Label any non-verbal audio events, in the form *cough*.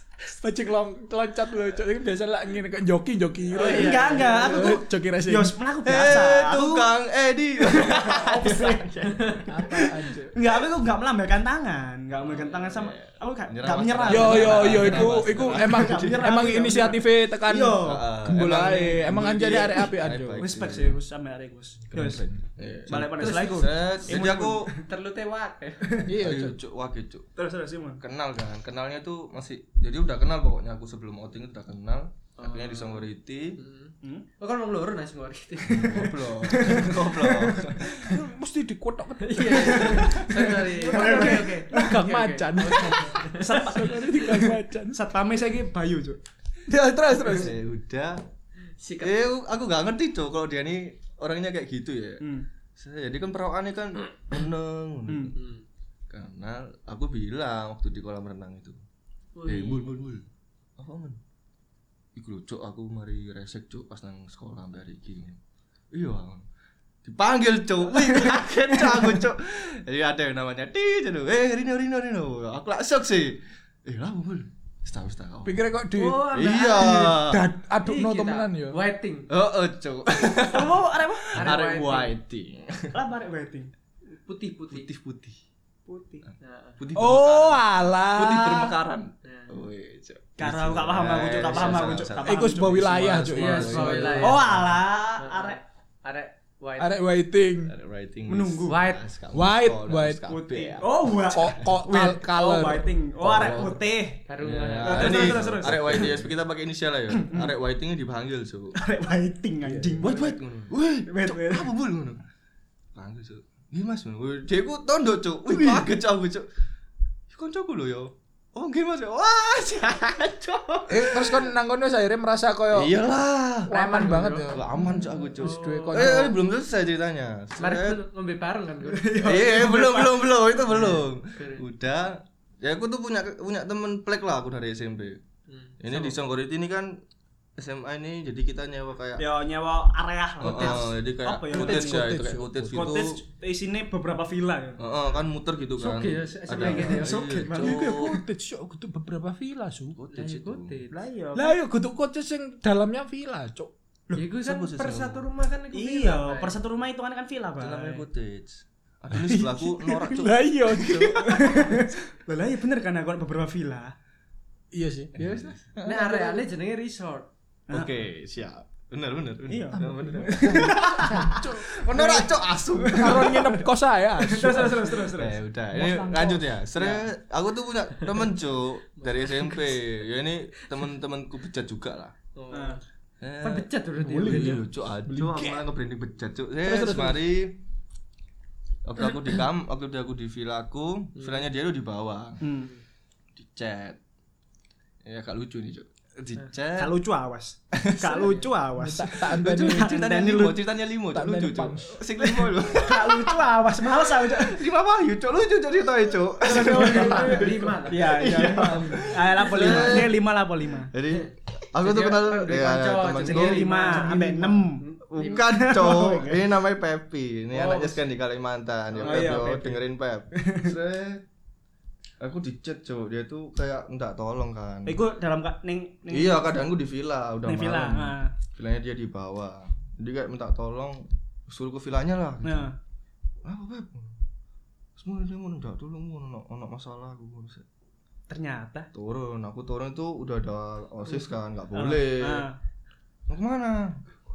Bajing long, loncat loh, cok. Ini biasa lah ngene kayak joki joki. Enggak, enggak. Aku tuh joki racing. iya. Eh, Yo, melaku biasa. Eh, Aku tukang Edi. Apaan, Cok? *laughs* enggak, aku enggak melambaikan tangan, enggak melambaikan tangan sama aku enggak Menyerah, enggak Iya. Mas. menyerah. Yo yo yo, Nyerah, iku Mas. iku emang Nyerah, emang nyerah. inisiatifnya tekan. Yo. Gembul ae. Oh, Emang anjir arek apik aja. Respect sih Gus sama Erik Gus. Yo, wis. balik pada Terus, selaku. set, Jadi aku Terlalu tewak. Iya, Ayo, Cok. Cuk, wah gitu. Terus terus Simon. Kenal kan. Kenalnya tuh masih jadi udah kenal pokoknya aku sebelum outing itu udah kenal. Akhirnya di Songgoriti. Hmm? Lo kan mau loro nasi ngori. Goblok. *laughs* Goblok. Mesti dikotok. Sorry. Oke oke oke. Gang macan. Sorry, di gang macan. Satpame saiki Bayu, Cuk. Ya, Terus terus. Eh, udah. Sikat. Eh, aku gak ngerti, Cuk, kalau dia ini orangnya kayak gitu ya. Hmm. Saya jadi kan perawakannya kan meneng. Hmm. Hmm. Karena aku bilang waktu di kolam renang itu. Eh, Wih. mul mul mul. Apa men? Iku lho, Cuk, aku mari resek, Cuk, pas nang sekolah mbak iki. Iya, Ang. dipanggil cuk *laughs* Wih, kaget cuk aku cuk jadi ada yang namanya di cuk eh Rino Rino Rino aku langsung sih eh lah mul setahu setahu Pikirnya kok di Oh, ada- iya dad- aduk no Iki, temenan tak. ya. yo. Waiting. oh oh cuk Apa *laughs* arek apa? arek whiting Lah arek waiting. Putih putih. putih putih Putih. Nah, putih Oh, bermekaran. alah. putih bermekaran nah. Wih, cuk ah. Ya. Iya, Karena aku gak paham aku, Cuk, Eh, gak paham aku, Cuk. Gak paham, Iku Cuk. sebuah wilayah, Cuk. Iya, sebuah wilayah. Oh, alah, arek ah, Arek white. Arek waiting. Ada writing Menunggu. White. White, white. Iya. putih. Oh, wa- Kok kok kal- Oh, color. whiting. Oh, arek putih. Baru Ya, Terus, ini terus, terus, terus. arek whiting ya, kita pakai inisial lah ya. Arek whitingnya dipanggil, Cuk. Arek whiting anjing. Wait, wait. Wih, Wait, Cuk, wait. Apa bul ngono? Panggil, Cuk. Nggih, Mas. Wih, Dia ku tondok, Cuk. Wih, kaget Cuk aku, Cuk. Ih, Koncoku lho ya. Oh, nggih, Mas. Wah, cacok. Eh, terus kan nang kono akhirnya merasa koyo Iyalah. aman banget ya. Lah, aman Cuk aku, Cuk. Terus duwe konco. Eh, eh, belum selesai ceritanya. Mari Set. dulu, ngombe bareng kan gue. Iya, iya, belum, belum, belum, itu belum. Udah. Ya aku tuh punya punya temen plek lah aku dari SMP. Hmm. Ini di Songgoriti ini kan SMA ini jadi kita nyewa kayak *laughs* Yo nyewa area Oh, oh, jadi kayak Ya, Apa ya? cottage ya, itu Cottage, kayak cottage gitu. Cottage isinya beberapa villa ya. Oh, oh, kan muter gitu kan. Soge ya, SMA gitu ya. Soge Soge, banget. Iku ya cottage yo kudu beberapa villa, Su. Cottage itu. Putih. Lah iya. Lah yo kudu cottage sing dalamnya villa, Cuk. Ya gue kan siapa sih per sama? satu rumah kan iku Iya, bilang, Pak. per satu rumah itu kan kan villa, Itu Pak. namanya cottage. Ada di sebelahku norak cuk. Lah iya, Cuk. Lah lah iya bener kan aku ada beberapa villa. Iya sih. Ya wis lah. Nek areane jenenge resort. Oke, siap. Bener bener. bener. Iya. Bener, bener. Norak cuk asu. Karo nginep kos ah. saya. Terus terus terus terus. terus. Eh udah, ini lanjut ya. Serius, aku tuh punya temen cuk dari SMP. Ya ini temen-temenku bejat juga lah. Oh. Nah, Eh, Kan becat berarti. Boleh gitu, cuk aduh, aku malah ngebranding bejat cuk. Terus, Eh, terus, mari. Waktu aku di kam, waktu aku di villa aku, villanya dia tuh di bawah, Hmm. di chat. Ya agak lucu nih cuk. Di chat. Gak lucu *laughs* awas. Gak lucu awas. Tak tak Lucu, anteni. ceritanya Dani limo, ceritanya limo, cuk Tak lucu Dani cuk. Pang. Sing limo lho. Gak lucu awas. Males aku. Cuk. Lima payu cuk lucu cuk ceritanya cuk. Lima lah. Iya, iya. Eh. Ayo lapo lima. Ini lima lapo lima. Jadi aku tuh kenal ya temanku. Jadi lima Hmm. sampai enam. Bukan, *laughs* Cok. Ini namanya Pepi. Ini anaknya sekarang di Kalimantan. iya. Ya, Oh, Pep, iya, yo. Pepi. dengerin *laughs* Pep. Sret. aku dicat, Cok. Dia tuh kayak enggak tolong kan. Iku dalam ka- ning ning Iya, kadang gue di villa udah ning malam. villa. Nah, Villanya dia di bawah. Jadi kayak minta tolong suruh ke villanya lah. gitu. Nah, Apa, Pep? Semua dia mau enggak tolong, mau ono ono masalah aku. ternyata. Turun, aku turun itu udah ada OSIS kan, nggak boleh. Nah. Mau kemana?